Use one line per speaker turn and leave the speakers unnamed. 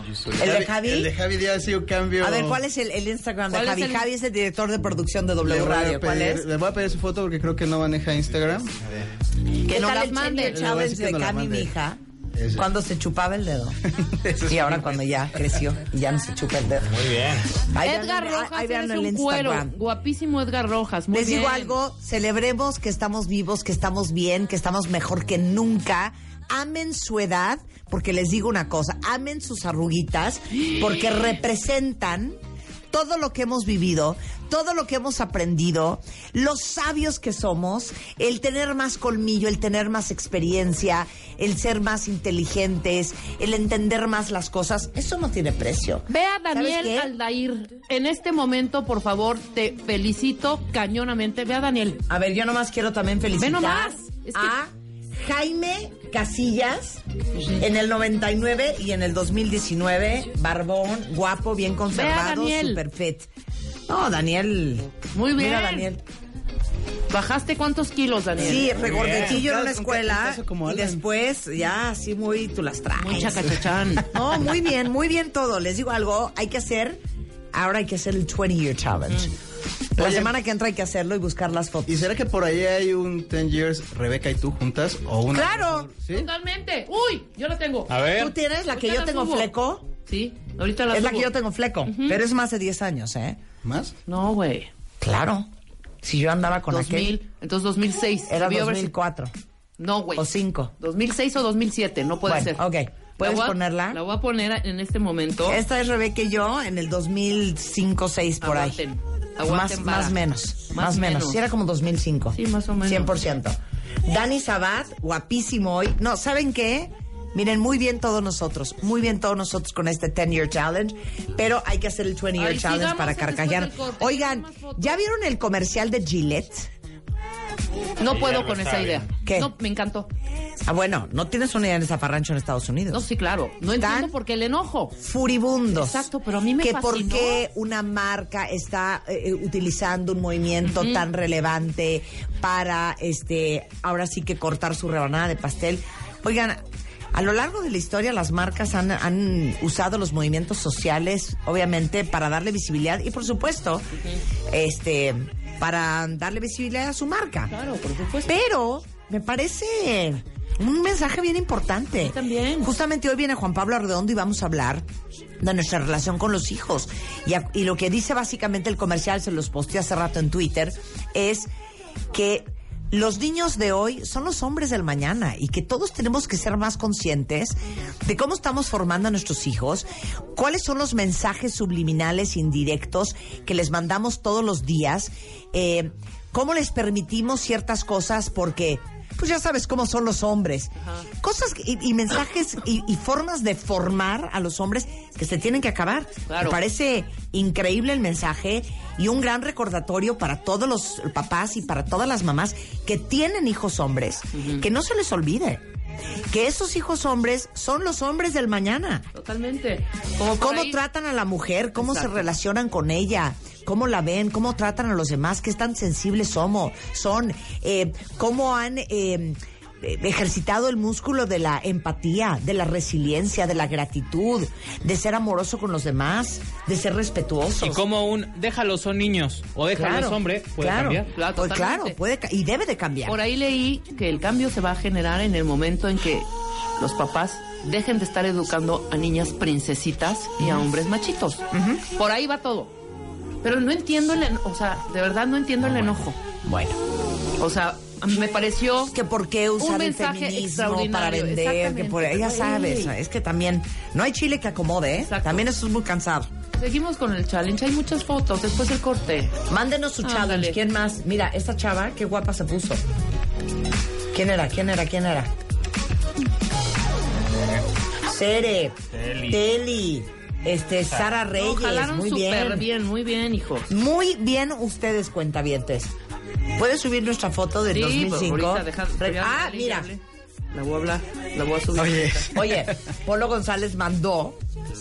¿El de Javi?
El de Javi ya ha sido un cambio.
A ver, ¿cuál es el, el Instagram de
¿Cuál es
Javi?
el-
Javi es el director de producción de
Le
W
voy a
Radio. ¿Cuál
pedir-
es?
Le voy a pedir su foto porque creo que no maneja Instagram.
¿Qué
no
tal
las
el mande.
mande.
Le voy a
Chávez
decir
de
que no la
Cami, mi
mande.
hija?
Ese.
Cuando se chupaba el dedo. y ahora cuando ya creció y ya no se chupa el dedo. Muy
bien.
Edgar Rojas,
vean
eres
el
un cuero.
Instagram.
Guapísimo Edgar Rojas, muy
Les digo
bien.
algo, celebremos que estamos vivos, que estamos bien, que estamos mejor que nunca. Amen su edad, porque les digo una cosa, amen sus arruguitas, porque representan todo lo que hemos vivido, todo lo que hemos aprendido, los sabios que somos, el tener más colmillo, el tener más experiencia, el ser más inteligentes, el entender más las cosas, eso no tiene precio.
Ve a
¿Sabes
Daniel
qué?
Aldair. En este momento, por favor, te felicito cañonamente. Ve a Daniel.
A ver, yo nomás quiero también felicitar
Ve nomás. Es que-
a Jaime Casillas
Pues
en el 99 y en el 2019. Barbón, guapo, bien conservado,
Daniel.
super fit. No, Daniel.
Muy bien.
Mira, Daniel.
¿Bajaste cuántos kilos, Daniel?
Sí, regordetillo en
Un
la
caso- un
escuela.
caso como
y
Alan.
después, ya, así muy, tú las traes.
Muy chacachachán.
No, muy bien, muy bien todo. Les digo algo, hay que hacer, ahora hay que hacer el 20 Year Challenge. La
Oye.
semana que entra hay que hacerlo y buscar las fotos.
¿Y será que por ahí hay un 10 years Rebeca y tú juntas? O una,
¡Claro!
¿Sí?
Totalmente. Uy, yo la tengo.
A
¿Tú
ver.
tienes la que yo
Ahorita la
tengo
subo.
fleco?
Sí, ahorita la
es la
subo.
que yo tengo fleco, pero es más de 10 años, ¿eh?
¿Más?
No, güey.
Claro. Si yo andaba con
2000.
aquel,
Entonces 2006.
era
Debió haber sido-
2004
No, güey.
o 5.
2006 o 2007, no puede
Bueno,
ser.
ok. ¿Puedes
La voy a-
ponerla?
La voy a poner en este momento.
Esta es Rebeca y yo en el 2005, 6 por
Aguanten.
ahí.
Aguanten
Más,
vara.
más menos,
Más
más menos.
menos.
Sí, era como 2005.
Sí, más o menos.
100%. Dani Sabat, guapísimo hoy. No, ¿saben qué? Miren, muy bien todos nosotros, muy bien todos nosotros con este 10 Year Challenge, pero hay que hacer el 20 Year
Ay,
Challenge
sigamos
para
después
carcajear.
del corte,
Oigan,
sigamos fotos.
¿ya vieron el comercial de Gillette?
No
Sí, ya
puedo
lo
con esa
saben.
idea.
¿Qué?
No, me encantó.
Ah, bueno, no tienes una idea en esa parrancho en Estados Unidos.
No, sí, claro. No
Están-
entiendo por qué el enojo.
furibundos.
Exacto, pero a mí me
Que
fascinó.
por qué una marca está eh, eh, utilizando un movimiento tan relevante para, este, ahora sí que cortar su rebanada de pastel. Oigan, a lo largo de la historia las marcas han, han usado los movimientos sociales, obviamente, para darle visibilidad y, por supuesto, este, para darle visibilidad a su marca.
Claro, por supuesto.
Pero me parece un mensaje bien importante.
también.
Justamente hoy viene Juan Pablo Arredondo y vamos a hablar de nuestra relación con los hijos. Y, a- y lo que dice básicamente el comercial, se los posté hace rato en Twitter, es que los niños de hoy son los hombres del mañana y que todos tenemos que ser más conscientes de cómo estamos formando a nuestros hijos, cuáles son los mensajes subliminales indirectos que les mandamos todos los días, eh, cómo les permitimos ciertas cosas porque pues ya sabes cómo son los hombres. Cosas que- y, y mensajes y, y formas de formar a los hombres que se tienen que acabar.
Claro.
Me parece increíble el mensaje y un gran recordatorio para todos los papás y para todas las mamás que tienen hijos hombres, que no se les olvide que esos hijos hombres son los hombres del mañana.
Totalmente. Como por
¿Cómo
ahí-
tratan a la mujer? ¿Cómo se
Exacto.
relacionan con ella? ¿Cómo la ven? ¿Cómo tratan a los demás? ¿Qué tan sensibles somos? son? Eh, ¿Cómo han eh, ejercitado el músculo de la empatía, de la resiliencia, de la gratitud, de ser amoroso con los demás, de ser respetuoso?
Y como un déjalos son niños o déjalos
Claro,
hombre, puede
claro,
cambiar.
Claro,
Pues
totalmente.
claro, puede ca- y debe de cambiar.
Por ahí leí que el cambio se va a generar en el momento en que los papás dejen de estar educando a niñas princesitas y a hombres machitos. Por ahí va todo. Pero no entiendo el, en- o sea, de verdad no entiendo el enojo.
Ah, Bueno,
O sea, me pareció
que por qué
Un
usar el
mensaje
feminismo
extraordinario,
para vender, que por ya
exactamente.
sabes,
Güey.
es que también no hay chile que acomode, ¿eh?
Exacto.
también eso es muy cansado.
Seguimos con el challenge, hay muchas fotos, después el corte.
Mándenos su challenge.
Ándale.
¿Quién más? Mira, esta chava, qué guapa se puso. ¿Quién era? ¿Quién era? ¿Quién era? Cere,
Teli.
Teli, este, Sara
No,
Reyes,
jalaron
muy
súper
bien.
bien, muy bien, hijo.
Muy bien ustedes, cuentavientes. ¿Pueden subir nuestra foto del
Sí, pues,
2005?
ahorita deja-
Re-
ya
ah,
hablé, ya
mira.
hablé. La voy a hablar, la voy a subir.
Oye, oye Polo González mandó